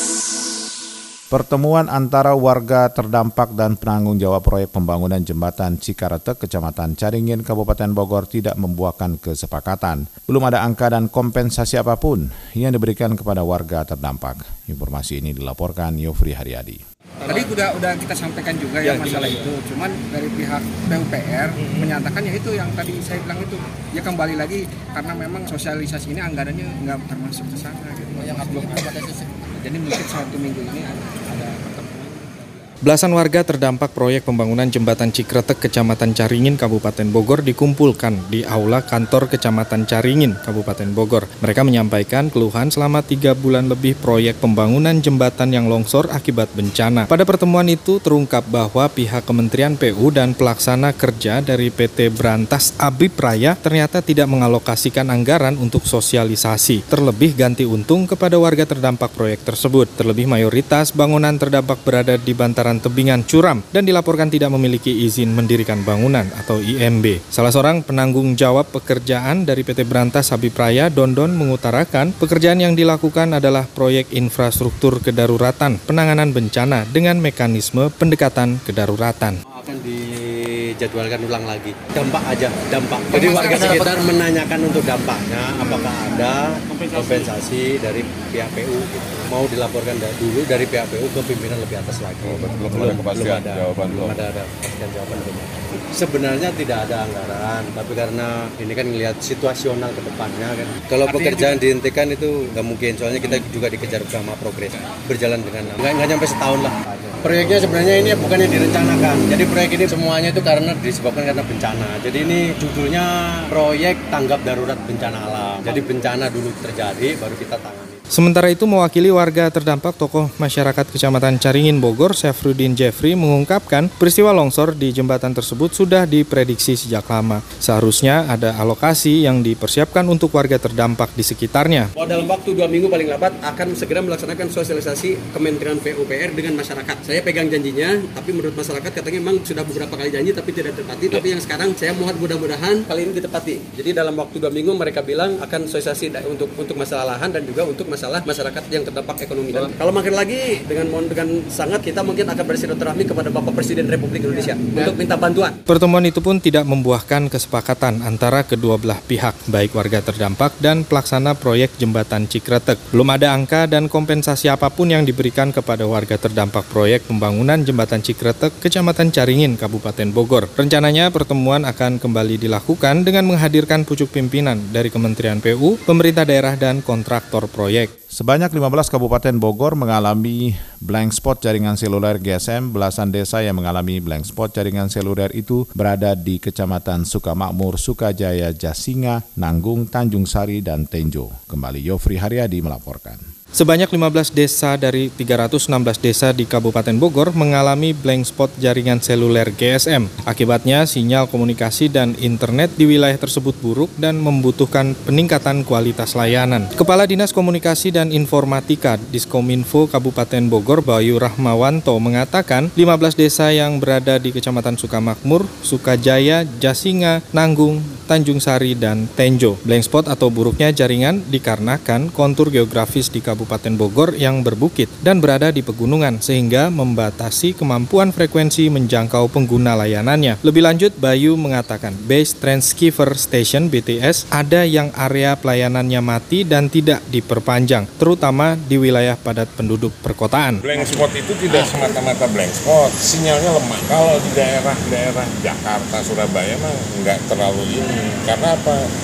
Pertemuan antara warga terdampak dan penanggung jawab proyek pembangunan jembatan Cikaretek, Kecamatan Caringin, Kabupaten Bogor tidak membuahkan kesepakatan. Belum ada angka dan kompensasi apa pun yang diberikan kepada warga terdampak. Informasi ini dilaporkan Yofri Haryadi. Tadi udah udah kita sampaikan juga ya, masalah itu. Cuman dari pihak PUPR menyatakan ya itu yang tadi saya bilang itu ya kembali lagi karena memang sosialisasi ini anggarannya nggak termasuk ke sana gitu. Yang belum ada Jadi mungkin satu minggu ini ada pertemuan. Belasan warga terdampak proyek pembangunan jembatan Cikretek Kecamatan Caringin Kabupaten Bogor dikumpulkan di aula kantor Kecamatan Caringin Kabupaten Bogor. Mereka menyampaikan keluhan selama tiga bulan lebih proyek pembangunan jembatan yang longsor akibat bencana. Pada pertemuan itu terungkap bahwa pihak Kementerian PU dan pelaksana kerja dari PT Berantas Abib Raya ternyata tidak mengalokasikan anggaran untuk sosialisasi. Terlebih ganti untung kepada warga terdampak proyek tersebut. Terlebih mayoritas bangunan terdampak berada di bantaran tebingan curam dan dilaporkan tidak memiliki izin mendirikan bangunan atau IMB. Salah seorang penanggung jawab pekerjaan dari PT Berantas Habib Raya, Dondon, mengutarakan pekerjaan yang dilakukan adalah proyek infrastruktur kedaruratan penanganan bencana dengan mekanisme pendekatan kedaruratan. akan dijadwalkan ulang lagi. Dampak aja dampak. Jadi warga sekitar menanyakan untuk dampaknya apakah ada kompensasi. dari pihak PU gitu. mau dilaporkan da- dulu dari pihak PU ke pimpinan lebih atas lagi. Belum ada kepastian. ada jawaban, belum. Belum. ada, ada kepastian jawaban belum. Ada. sebenarnya tidak ada anggaran tapi karena ini kan melihat situasional ke depannya kan. Kalau pekerjaan dihentikan itu nggak mungkin. Soalnya kita juga dikejar sama progres. Berjalan dengan nggak nggak nyampe setahun lah proyeknya sebenarnya ini bukan yang direncanakan. Jadi proyek ini semuanya itu karena disebabkan karena bencana. Jadi ini judulnya proyek tanggap darurat bencana alam. Jadi bencana dulu terjadi baru kita tangani Sementara itu mewakili warga terdampak tokoh masyarakat Kecamatan Caringin Bogor, Syafruddin Jeffrey mengungkapkan peristiwa longsor di jembatan tersebut sudah diprediksi sejak lama. Seharusnya ada alokasi yang dipersiapkan untuk warga terdampak di sekitarnya. Dalam waktu dua minggu paling lambat akan segera melaksanakan sosialisasi Kementerian PUPR dengan masyarakat. Saya pegang janjinya, tapi menurut masyarakat katanya memang sudah beberapa kali janji tapi tidak ditepati. Tapi yang sekarang saya mohon mudah-mudahan kali ini ditepati. Jadi dalam waktu dua minggu mereka bilang akan sosialisasi untuk untuk masalah lahan dan juga untuk masyarakat yang terdampak ekonomi. Dan kalau makin lagi dengan mohon dengan sangat kita mungkin akan bersilaturahmi kepada Bapak Presiden Republik Indonesia untuk minta bantuan. Pertemuan itu pun tidak membuahkan kesepakatan antara kedua belah pihak, baik warga terdampak dan pelaksana proyek jembatan Cikretek. Belum ada angka dan kompensasi apa pun yang diberikan kepada warga terdampak proyek pembangunan jembatan Cikretek, Kecamatan Caringin, Kabupaten Bogor. Rencananya pertemuan akan kembali dilakukan dengan menghadirkan pucuk pimpinan dari Kementerian PU, pemerintah daerah dan kontraktor proyek. Sebanyak 15 kabupaten Bogor mengalami blank spot jaringan seluler GSM. Belasan desa yang mengalami blank spot jaringan seluler itu berada di Kecamatan Sukamakmur, Sukajaya, Jasinga, Nanggung, Tanjung Sari, dan Tenjo. Kembali Yofri Haryadi melaporkan. Sebanyak 15 desa dari 316 desa di Kabupaten Bogor mengalami blank spot jaringan seluler GSM. Akibatnya, sinyal komunikasi dan internet di wilayah tersebut buruk dan membutuhkan peningkatan kualitas layanan. Kepala Dinas Komunikasi dan Informatika Diskominfo Kabupaten Bogor Bayu Rahmawanto mengatakan 15 desa yang berada di Kecamatan Sukamakmur, Sukajaya, Jasinga, Nanggung, Tanjung Sari, dan Tenjo. Blank spot atau buruknya jaringan dikarenakan kontur geografis di Kabupaten Bogor yang berbukit dan berada di pegunungan sehingga membatasi kemampuan frekuensi menjangkau pengguna layanannya. Lebih lanjut, Bayu mengatakan base transceiver station BTS ada yang area pelayanannya mati dan tidak diperpanjang, terutama di wilayah padat penduduk perkotaan. Blank spot itu tidak semata-mata blank spot, sinyalnya lemah. Kalau di daerah-daerah Jakarta, Surabaya mah nggak terlalu ini karena apa